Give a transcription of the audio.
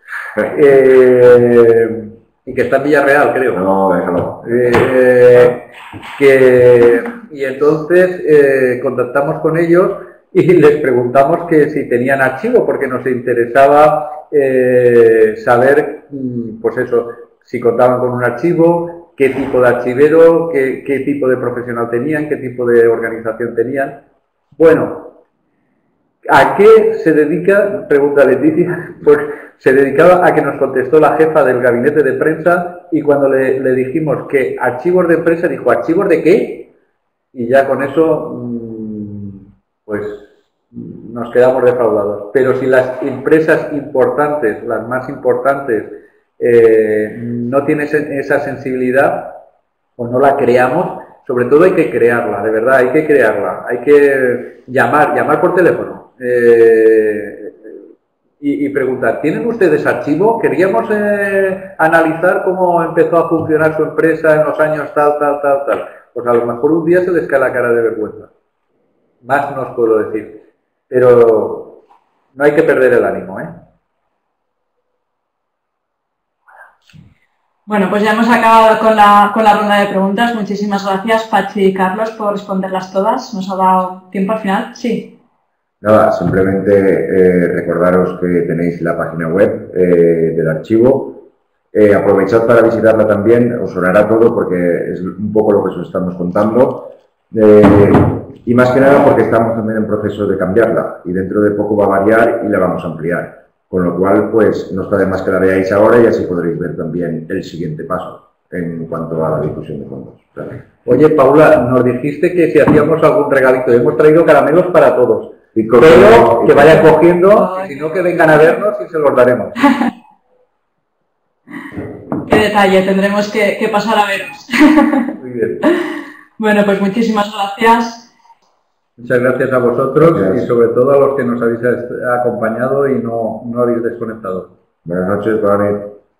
eh, y que está en Villarreal, creo. No, déjalo. Eh, que, y entonces eh, contactamos con ellos y les preguntamos que si tenían archivo, porque nos interesaba eh, saber, mm, pues eso, si contaban con un archivo, qué tipo de archivero, qué, qué tipo de profesional tenían, qué tipo de organización tenían. Bueno, ¿A qué se dedica? Pregunta Leticia. Pues se dedicaba a que nos contestó la jefa del gabinete de prensa y cuando le, dijimos que archivos de prensa, dijo, ¿archivos de qué? Y ya con eso mm, pues nos quedamos defraudados. Pero si las empresas importantes, las más importantes, eh, no tienen esa sensibilidad o no la creamos, sobre todo hay que crearla, de verdad, hay que crearla, hay que llamar, llamar por teléfono eh, y, preguntar, ¿tienen ustedes archivo? Queríamos eh, analizar cómo empezó a funcionar su empresa en los años tal, tal, tal, tal. Pues a lo mejor un día se les cae la cara de vergüenza. Más no os puedo decir. Pero no hay que perder el ánimo, ¿eh? Bueno, pues ya hemos acabado con la, con la ronda de preguntas. Muchísimas gracias, Pachi y Carlos, por responderlas todas. ¿Nos ha dado tiempo al final? Sí. Nada, simplemente eh, recordaros que tenéis la página web eh, del archivo. Eh, aprovechad para visitarla también, os sonará todo porque es un poco lo que os estamos contando. Y más que nada porque estamos también en proceso de cambiarla y dentro de poco va a variar y la vamos a ampliar. Con lo cual, pues no está de más que la veáis ahora y así podréis ver también el siguiente paso en cuanto a la difusión de fondos. Oye, Paula, nos dijiste que si hacíamos algún regalito, hemos traído caramelos para todos. Y pero que vayan cogiendo, si no que vengan a vernos y se los daremos. Qué detalle, tendremos que, que pasar a veros. Muy bien. Bueno, pues muchísimas gracias. Muchas gracias a vosotros y sobre todo a los que nos habéis acompañado y no, no habéis desconectado. Buenas noches,